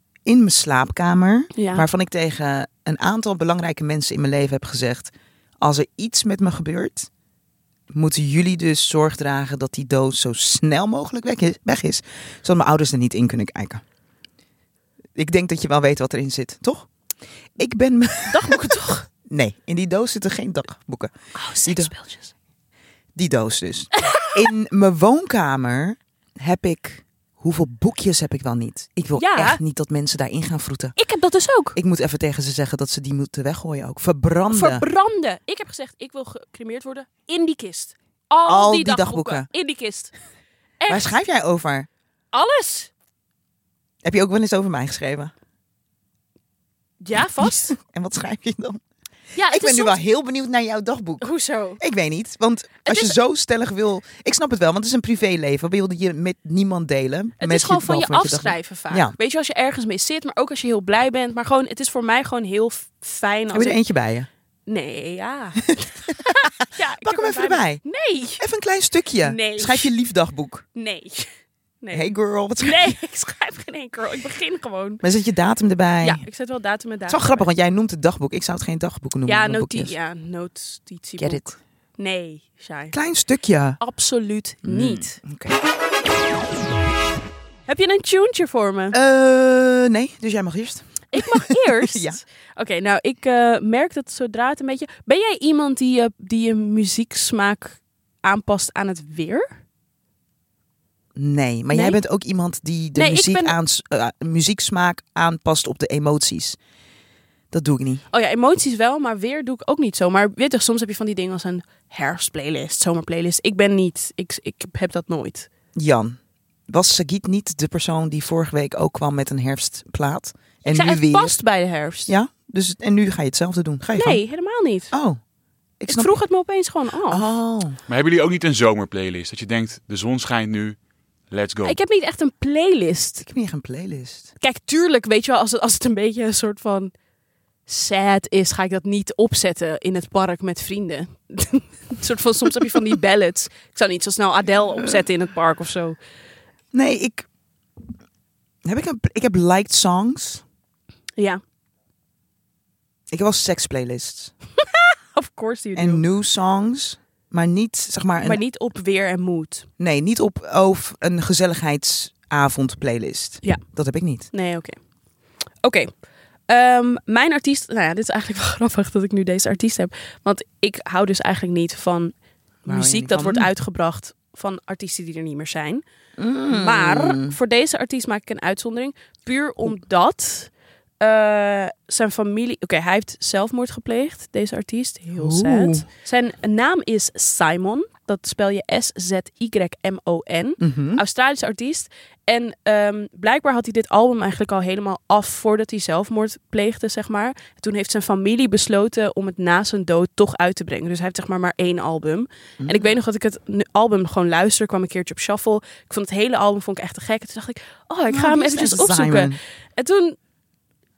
in mijn slaapkamer. Ja. Waarvan ik tegen een aantal belangrijke mensen in mijn leven heb gezegd: Als er iets met me gebeurt, moeten jullie dus zorg dragen dat die doos zo snel mogelijk weg is, weg is zodat mijn ouders er niet in kunnen kijken. Ik denk dat je wel weet wat erin zit, toch? Ik ben. me- Dagboeken toch? Nee, in die doos zitten geen dagboeken. Oh, Die doos dus. In mijn woonkamer heb ik. Hoeveel boekjes heb ik wel niet? Ik wil Ja. echt niet dat mensen daarin gaan vroeten. Ik heb dat dus ook. Ik moet even tegen ze zeggen dat ze die moeten weggooien ook. Verbranden. Verbranden. Ik heb gezegd, ik wil gecremeerd worden in die kist. Al, Al die, die dagboeken. dagboeken. In die kist. Echt. Waar schrijf jij over? Alles. Heb je ook wel eens over mij geschreven? Ja, vast. En wat schrijf je dan? Ja, het ik is ben nu soms- wel heel benieuwd naar jouw dagboek. Hoezo? Ik weet niet, want als is- je zo stellig wil... Ik snap het wel, want het is een privéleven. Wil je met niemand delen? Het met is gewoon van je behalve met dagboek. afschrijven vaak. Ja. Weet je, als je ergens mee zit, maar ook als je heel blij bent. Maar gewoon, het is voor mij gewoon heel f- fijn Heb als je er ik... eentje bij je? Nee, ja. ja ik Pak heb hem even bijna- erbij. Nee, Even een klein stukje. Nee. Schrijf je liefdagboek. nee. Nee. Hey girl, wat schrijf je? nee, ik schrijf geen enkel. Ik begin gewoon. Maar zet je datum erbij. Ja, ik zet wel datum en datum. het is wel grappig, want jij noemt het dagboek. Ik zou het geen dagboek erbij. noemen. Ja, maar noti boekjes. ja, notitieboek. Get it. Nee, Shai. Klein Oh. stukje. Absoluut niet. Oké. Heb je een tuentje voor me? Eh, nee, dus jij mag eerst. Ik mag eerst. Ja. Oké, nou ik eh, merk dat zodra het een beetje. Ben jij iemand die, je die je muzieksmaak aanpast aan het weer? Nee, maar Nee? jij bent ook iemand die de Nee, ik muziek ben- aans- eh, muzieksmaak aanpast op de emoties. Dat doe ik niet. Oh ja, emoties wel, maar weer doe ik ook niet zo. Maar weet je, soms heb je van die dingen als een herfstplaylist, zomerplaylist. Ik ben niet. Ik, ik heb dat nooit. Jan, was Sagit niet de persoon die vorige week ook kwam met een herfstplaat? En ik zei, nu het weer. past bij de herfst. Ja, dus en nu ga je hetzelfde doen. Ga je nee, helemaal niet. gang. Oh, ik ik snap. vroeg het me opeens gewoon af. Oh. Maar hebben jullie ook niet een zomerplaylist? Dat je denkt, de zon schijnt nu, let's Ah, go. Ik heb niet echt een playlist. Ik heb niet echt een playlist. Kijk, tuurlijk, weet je wel, als het, als het een beetje een soort van sad is, ga ik dat niet opzetten in het park met vrienden. een soort van, soms heb je van die ballads. Ik zou niet zo snel Adele opzetten in het park of zo. Nee, ik heb ik een ik heb liked songs. Ja, Ik heb wel sex playlists of course you do. en new songs, maar niet zeg maar, een- maar niet op weer en moed. nee, niet op of een gezelligheidsavond playlist. Ja. Dat heb ik niet. Nee, oké. Oké. Ehm, mijn artiest, nou ja, dit is eigenlijk wel grappig dat ik nu deze artiest heb. Want ik hou dus eigenlijk niet van je muziek niet dat van? wordt uitgebracht van artiesten die er niet meer zijn. Mm. Maar voor deze artiest maak ik een uitzondering. Puur omdat eh, zijn familie. Oké, hij heeft zelfmoord gepleegd, deze artiest. Heel Oeh. sad. Zijn naam is Simon. Dat spel je S-Z-Y-M-O-N. Mhm. Australische artiest. En ehm, blijkbaar had hij dit album eigenlijk al helemaal af voordat hij zelfmoord pleegde, zeg maar. Toen heeft zijn familie besloten om het na zijn dood toch uit te brengen. Dus hij heeft zeg maar maar één album. Hm. En ik weet nog dat ik het nu- album gewoon luister, kwam een keertje op shuffle. Ik vond het hele album vond ik echt te gek. En toen dacht ik, oh, ik ga Nou, hem dit is eventjes echt Simon. opzoeken. En toen